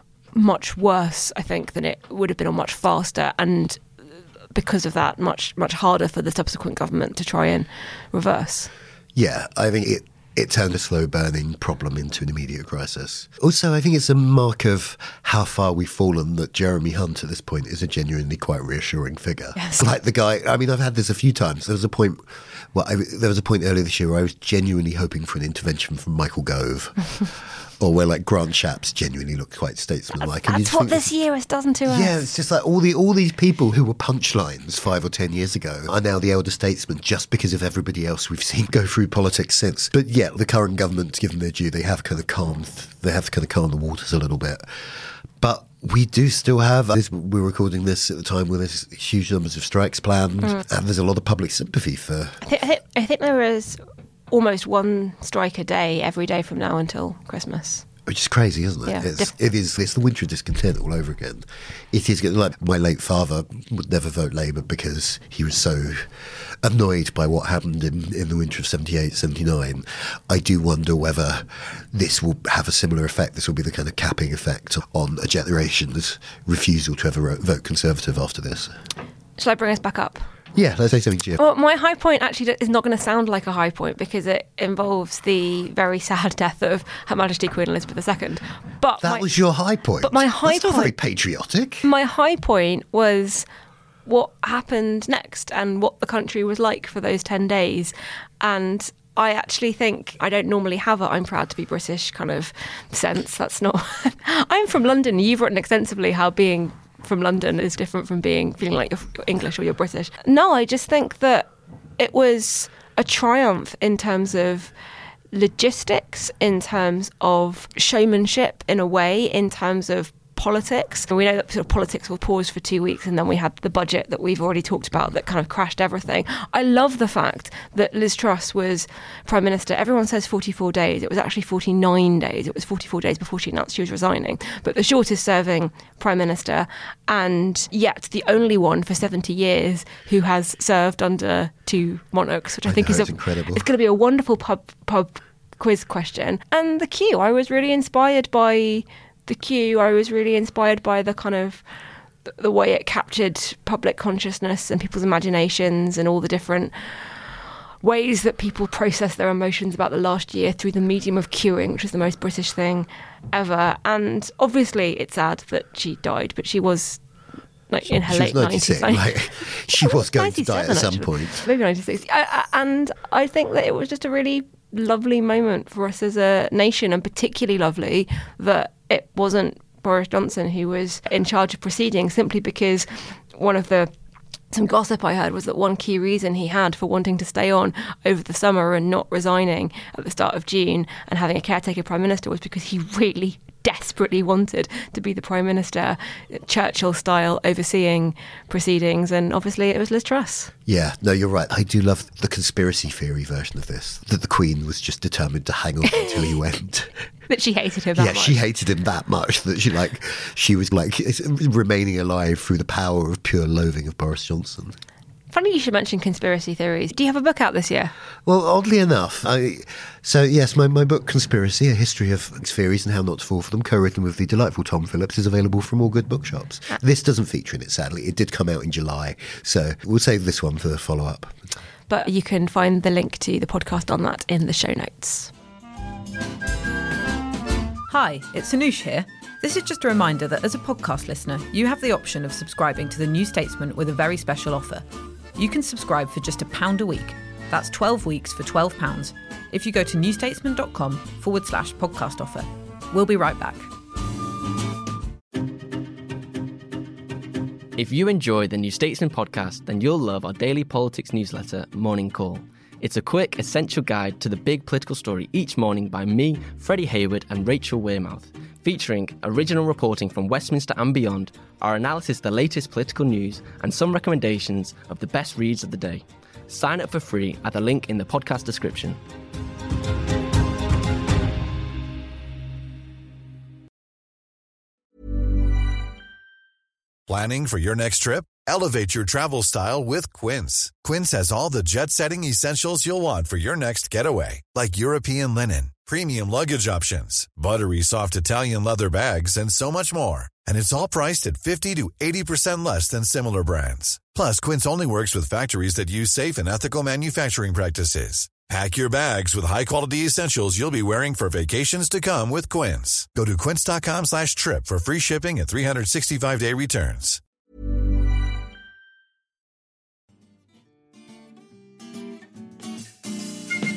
much worse, I think, than it would have been, or much faster, and because of that, much much harder for the subsequent government to try and reverse. Yeah, I think it it turned a slow burning problem into an immediate crisis. Also, I think it's a mark of how far we've fallen that Jeremy Hunt at this point is a genuinely quite reassuring figure. Yes. Like the guy, I mean, I've had this a few times. There was a point, well, I, there was a point earlier this year where I was genuinely hoping for an intervention from Michael Gove. or where like Grant Shapps genuinely looked quite statesmanlike. and That's just what this year has done to us. Yeah, it's just like all the all these people who were punchlines five or ten years ago are now the elder statesmen just because of everybody else we've seen go through politics since. But yeah, the current government, given their due, they have kind of calmed they have kind of calmed the waters a little bit. But we do still have. This, we're recording this at the time where there's huge numbers of strikes planned, Mm. and there's a lot of public sympathy for. I think, I, think, I think there is almost one strike a day every day from now until Christmas. Which is crazy, isn't it? Yeah. It's, it is. It's the winter of discontent all over again. It is like my late father would never vote Labour because he was so annoyed by what happened in, in the winter of 78, 79. I do wonder whether this will have a similar effect. This will be the kind of capping effect on a generation's refusal to ever vote Conservative after this. Shall I bring us back up? Yeah, let's say something to you. Well, my high point actually is not going to sound like a high point because it involves the very sad death of Her Majesty Queen Elizabeth II. But That my, was your high point. but my high That's not very patriotic. my high point was what happened next and what the country was like for those 10 days. And I actually think I don't normally have a I'm proud to be British kind of sense. That's not. I'm from London. You've written extensively how being from London is different from being feeling like you're English or you're British. No, I just think that it was a triumph in terms of logistics, in terms of showmanship, in a way, in terms of politics. We know that sort of politics will pause for two weeks, and then we had the budget that we've already talked about that kind of crashed everything. I love the fact that Liz Truss was prime minister. Everyone says 44 days. It was actually 49 days. It was 44 days before she announced she was resigning. But the shortest serving prime minister, and yet the only one for 70 years who has served under two monarchs, which I, I think know, is a, incredible. It's going to be a wonderful pub pub quiz question. And the queue, I was really inspired by the queue. I was really inspired by the kind of the, way it captured public consciousness and people's imaginations and all the different ways that people process their emotions about the last year through the medium of queuing, which is the most British thing ever. And obviously, it's sad that she died, but she was like in her late 96. nineties. Like, she was going to die at 97 some point. Maybe 96. I, I, and I think that it was just a really lovely moment for us as a nation, and particularly lovely that it wasn't Boris Johnson who was in charge of proceedings, simply because one of the some gossip I heard was that one key reason he had for wanting to stay on over the summer and not resigning at the start of June and having a caretaker prime minister was because he really desperately wanted to be the prime minister, Churchill style, overseeing proceedings. And obviously, it was Liz Truss. Yeah, no, you're right. I do love the conspiracy theory version of this that the Queen was just determined to hang on until he went. That she hated him that yeah, much. she hated him that much that she like she was like remaining alive through the power of pure loathing of Boris Johnson. Funny you should mention conspiracy theories. Do you have a book out this year? Well, oddly enough, I so yes, my, my book Conspiracy: A History of Theories and How Not to Fall for Them, co-written with the delightful Tom Phillips, is available from all good bookshops. Ah. This doesn't feature in it, sadly. It did come out in July, so we'll save this one for the follow-up. But you can find the link to the podcast on that in the show notes. Hi, it's Anoosh here. This is just a reminder that as a podcast listener, you have the option of subscribing to The New Statesman with a very special offer. You can subscribe for just a pound a week. That's 12 weeks for £12 if you go to newstatesman.com forward slash podcast offer. We'll be right back. If you enjoy the New Statesman podcast, then you'll love our daily politics newsletter, Morning Call. It's a quick, essential guide to the big political story each morning by me, Freddie Hayward, and Rachel Wearmouth, featuring original reporting from Westminster and beyond, our analysis of the latest political news, and some recommendations of the best reads of the day. Sign up for free at the link in the podcast description. Planning for your next trip? Elevate your travel style with Quince. Quince has all the jet setting essentials you'll want for your next getaway, like European linen, premium luggage options, buttery soft Italian leather bags, and so much more. And it's all priced at 50 to 80% less than similar brands. Plus, Quince only works with factories that use safe and ethical manufacturing practices. Pack your bags with high-quality essentials you'll be wearing for vacations to come with Quince. Go to quince.com slash trip for free shipping and 365-day returns.